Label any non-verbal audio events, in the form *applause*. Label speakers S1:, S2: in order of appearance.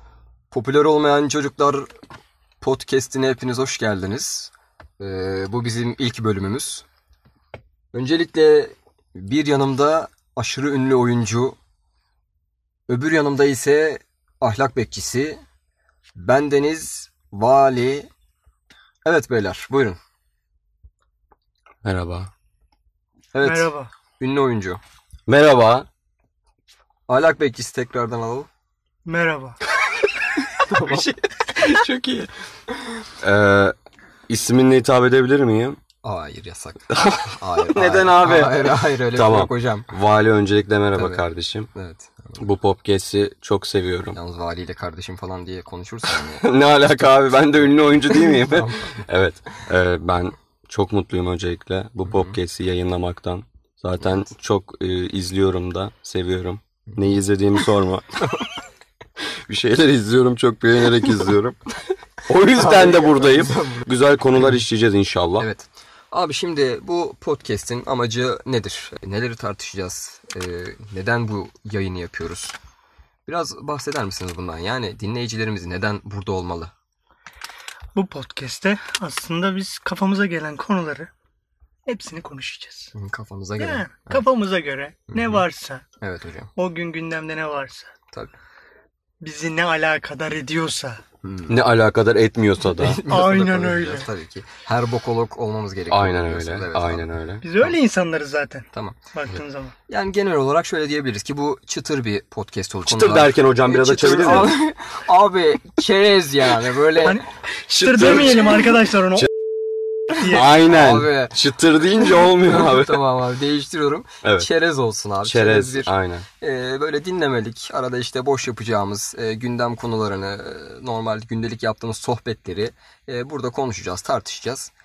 S1: Popüler olmayan çocuklar podcast'ine hepiniz hoş geldiniz. Ee, bu bizim ilk bölümümüz. Öncelikle bir yanımda aşırı ünlü oyuncu, öbür yanımda ise ahlak bekçisi, bendeniz vali. Evet beyler buyurun.
S2: Merhaba.
S1: Evet
S3: Merhaba.
S1: ünlü oyuncu.
S2: Merhaba.
S1: Ahlak bekçisi tekrardan alalım.
S3: Merhaba.
S2: *laughs* Çok iyi. Ee, isminle hitap edebilir miyim?
S1: Hayır
S2: *laughs*
S1: yasak. Hayır,
S2: Neden
S1: hayır.
S2: abi?
S1: Hayır hayır öyle tamam.
S2: Tamam.
S1: yok hocam.
S2: Vali öncelikle merhaba
S1: Tabii.
S2: kardeşim.
S1: Evet.
S2: Bu podcast'i çok seviyorum.
S1: Yalnız valiyle kardeşim falan diye konuşursan
S2: *laughs*
S1: ya.
S2: ne alaka abi ben de ünlü oyuncu değil miyim?
S1: Tamam.
S2: *laughs* evet. Ee, ben çok mutluyum öncelikle bu podcast'i yayınlamaktan. Zaten çok e, izliyorum da seviyorum. Neyi izlediğimi *laughs* sorma. Bir şeyler izliyorum çok beğenerek izliyorum. O yüzden de buradayım. Güzel konular işleyeceğiz inşallah.
S1: evet. Abi şimdi bu podcast'in amacı nedir? E, Neleri tartışacağız? Ee, neden bu yayını yapıyoruz? Biraz bahseder misiniz bundan? Yani dinleyicilerimiz neden burada olmalı?
S3: Bu podcast'te aslında biz kafamıza gelen konuları hepsini konuşacağız.
S1: Hı, Kafanıza
S3: Değil mi?
S1: göre. Evet.
S3: Kafamıza göre
S1: Hı hı.
S3: ne varsa,
S1: evet hocam.
S3: o gün gündemde ne varsa,
S1: Tabii.
S3: bizi ne alakadar ediyorsa.
S1: Hı.
S2: Ne alakadar etmiyorsa da.
S3: Aynen öyle.
S1: Tabii ki. Her bokolog olmamız gerekiyor.
S2: Aynen öyle.
S1: biliyorsunuz. Evet,
S2: aynen öyle.
S3: Biz öyle insanlarız zaten
S1: Tamam.
S3: baktığın zaman.
S1: Yani genel olarak şöyle diyebiliriz ki bu çıtır bir podcast olur.
S2: Çıtır derken hocam biraz
S1: Çıtır-
S2: açabilir miyim?
S1: Abi, *laughs* abi çerez yani böyle.
S3: Hani çıtır demeyelim arkadaşlar onu. diye.
S2: *laughs* Aynen.
S1: Abi.
S2: Çıtır deyince olmuyor
S1: *laughs*
S2: abi.
S1: tamam abi değiştiriyorum.
S2: Evet.
S1: Çerez olsun abi.
S2: Çerez.
S1: bir
S2: Aynen.
S1: e, böyle dinlemelik arada işte boş yapacağımız e, gündem konularını e, normal gündelik yaptığımız sohbetleri e, burada konuşacağız tartışacağız.